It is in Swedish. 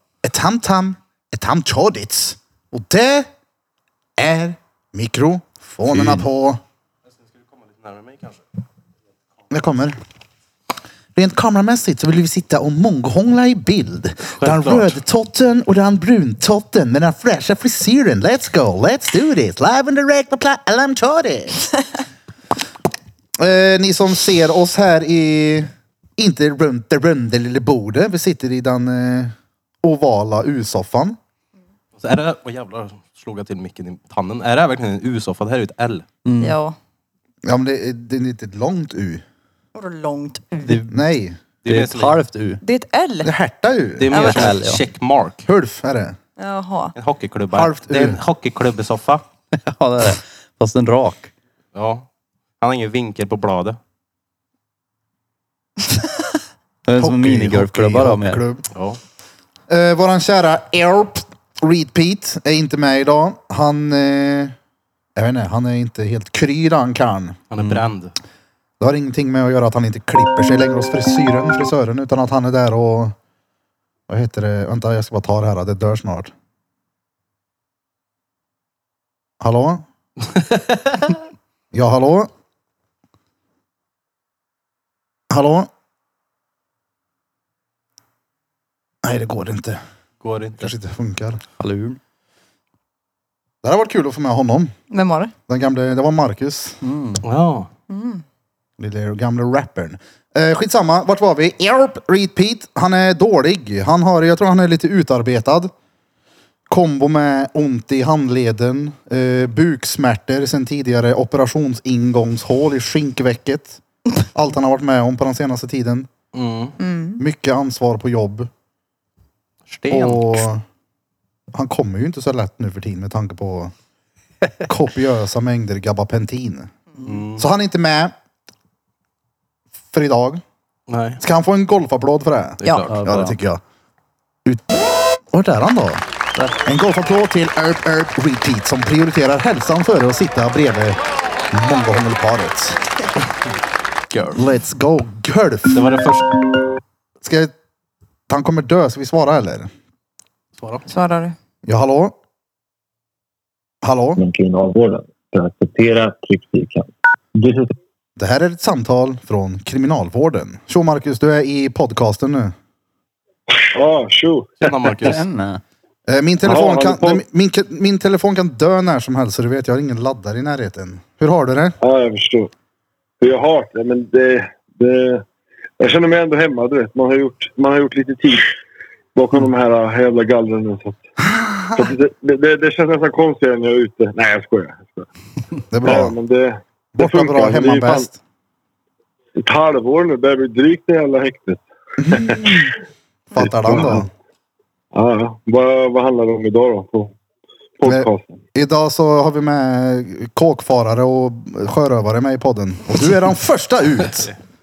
ett hamtam, ett hamtjadits. Och det är mikrofonerna på. Närmare mig kanske. Jag kommer. Rent kameramässigt så vill vi sitta och månghångla i bild. Den Självklart. rödtotten och den bruntotten med den fräscha frisyren. Let's go, let's do this. Live and direct på pla- Alarm Tjadis. eh, ni som ser oss här i, inte runt det runda lilla bordet. Vi sitter i den eh, ovala U-soffan. Så är det, åh jävlar, slog jag till micken i tanden. Är det här verkligen en U-soffa? Det här är ju ett L. Mm. Ja. Ja, men det, det är inte ett långt U. Vadå långt U? Nej, ju Det är mer ett som- halvt U. Det är ett det är L. härta U. Det är mer men- som L, ett ja. checkmark. Hulf är det. Jaha. En hockeyklubba. Halvt det är U. en hockeyklubbesoffa. Ja, det är det. Fast en rak. Ja. Han har ingen vinkel på bladet. Det är som en minigolfklubba då med. hockeyklubb. Ja. Eh, våran kära Erp, Reed Pete, är inte med idag. Han, eh, jag vet inte, han är inte helt kry den karln. Han Mm. är bränd. Det har ingenting med att göra att han inte klipper sig längre hos frisyren, frisören, utan att han är där och... Vad heter det? Vänta, jag ska bara ta det här. Det dör snart. Hallå? ja, hallå? Hallå? Nej, det går inte. Går inte. Kanske inte funkar. Halur. Det hade varit kul att få med honom. Vem var det? Den gamle, det var Marcus. Ja. Lille gamle rappern. Eh, skitsamma, vart var vi? Erp, Reed Pete. Han är dålig. Han har, jag tror han är lite utarbetad. Kombo med ont i handleden, eh, buksmärtor sen tidigare, operationsingångshål i skinkväcket. Allt han har varit med om på den senaste tiden. Mm. Mycket ansvar på jobb. Sten. Och han kommer ju inte så lätt nu för tiden med tanke på kopiösa mängder gabapentin. Mm. Så han är inte med för idag. Nej. Ska han få en golfapplåd för det? Det är Ja. klart. Ja, det bra. tycker jag. Ut... Vart är han då? En golfapplåd till Erp Erp Repeat som prioriterar hälsan före att sitta bredvid mongohongelparet. Girl. Let's go golf! Det var det första. Ska jag... Han kommer dö, ska vi svara eller? Svara. Svarar du? Ja, hallå? Hallå? inom kriminalvården för att acceptera krigsstyrkan. This is Det här är ett samtal från Kriminalvården. Tjo Marcus, du är i podcasten nu. Ja, tjo. Tjena Marcus. Den är. Eh, Min telefon, Ja, kan, håller på. nej, min, min- min telefon kan dö när som helst så du vet. Jag har ingen laddare i närheten. Hur har du det? Ja, jag förstår. Hur jag har det, men det, det... Jag känner mig ändå hemma, du vet. Man har gjort, man har gjort lite tid bakom de här äh, jävla gallren nu. Så att, så att det, det- det, det känns nästan konstigare när jag är ute. Nej, jag skojar. Jag skojar. Det är Ja, bra. men det, det Borta bra, men det är hemma ju fan bäst. Ett halvår nu. Det börjar bli drygt det jävla häktet. Fattar den då. Ja, ja. Vad, vad handlar det om idag då? På podcasten? Idag så har vi med kåkfarare och sjörövare med i podden. Och du är den första ut.